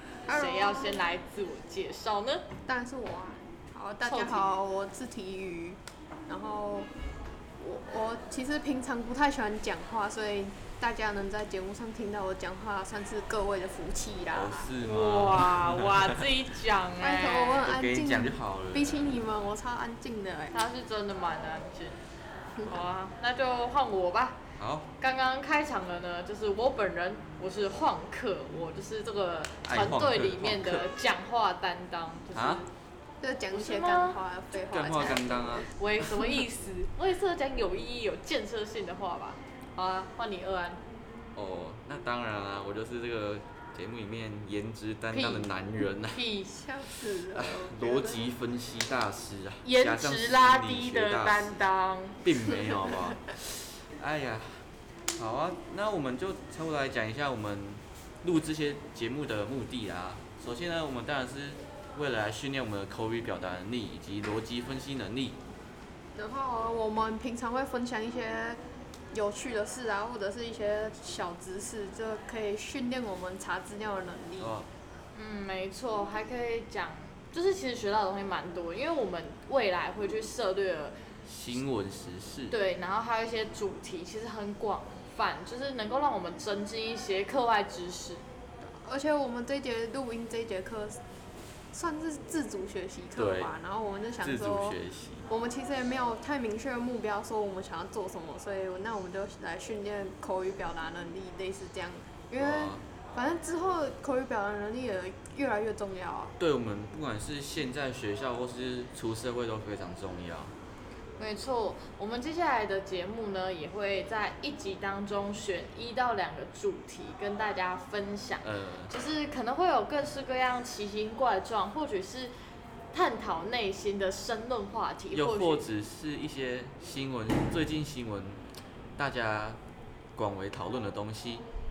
呀。，谁要先来自我介绍呢？当然是我啊！好，大家好，我是体育，然后我我其实平常不太喜欢讲话，所以大家能在节目上听到我讲话，算是各位的福气啦。哦是吗？哇哇，自己讲拜托，我哎、很安给你静，讲就好了。比起你们，我超安静的哎、他是真的蛮安静。好啊，那就换我吧。好，刚刚开场的呢，就是我本人，我是晃客，我就是这个爱团晃客队里面晃的客讲话担当，就是啊就讲一些不是吗干话、废话干话才。刚刚啊，我也什么意思？我也适合讲有意义、有建设性的话吧。好啊，换你二安。哦，那当然啊，我就是这个节目里面颜值担当的男人啊，屁，笑死了！我觉得逻辑分析大师啊，颜值拉低的担担当。并没有，好不好？哎呀，好啊，那我们就差不多来讲一下我们录这些节目的目的啦。首先呢，我们当然是为了来训练我们的口语表达能力以及逻辑分析能力。然后我们平常会分享一些有趣的事啊，或者是一些小知识，就可以训练我们查资料的能力。哦，嗯，没错，还可以讲，就是其实学到的东西蛮多，因为我们未来会去涉略新闻时事。对，然后还有一些主题，其实很广泛，就是能够让我们增进一些课外知识。而且我们这一节录音这一节课算是自主学习课对吧，然后我们就想自主说，学习。我们其实也没有太明确的目标，说我们想要做什么，所以那我们就来训练口语表达能力，类似这样。因为哇反正之后口语表达能力也越来越重要啊。对我们不管是现在学校或是出社会都非常重要。没错，我们接下来的节目呢，也会在一集当中选一到两个主题跟大家分享。呃，就是可能会有各式各样奇形怪状，或许是探讨内心的申论话题，又或或许者是一些新闻，最近新闻大家广为讨论的东西。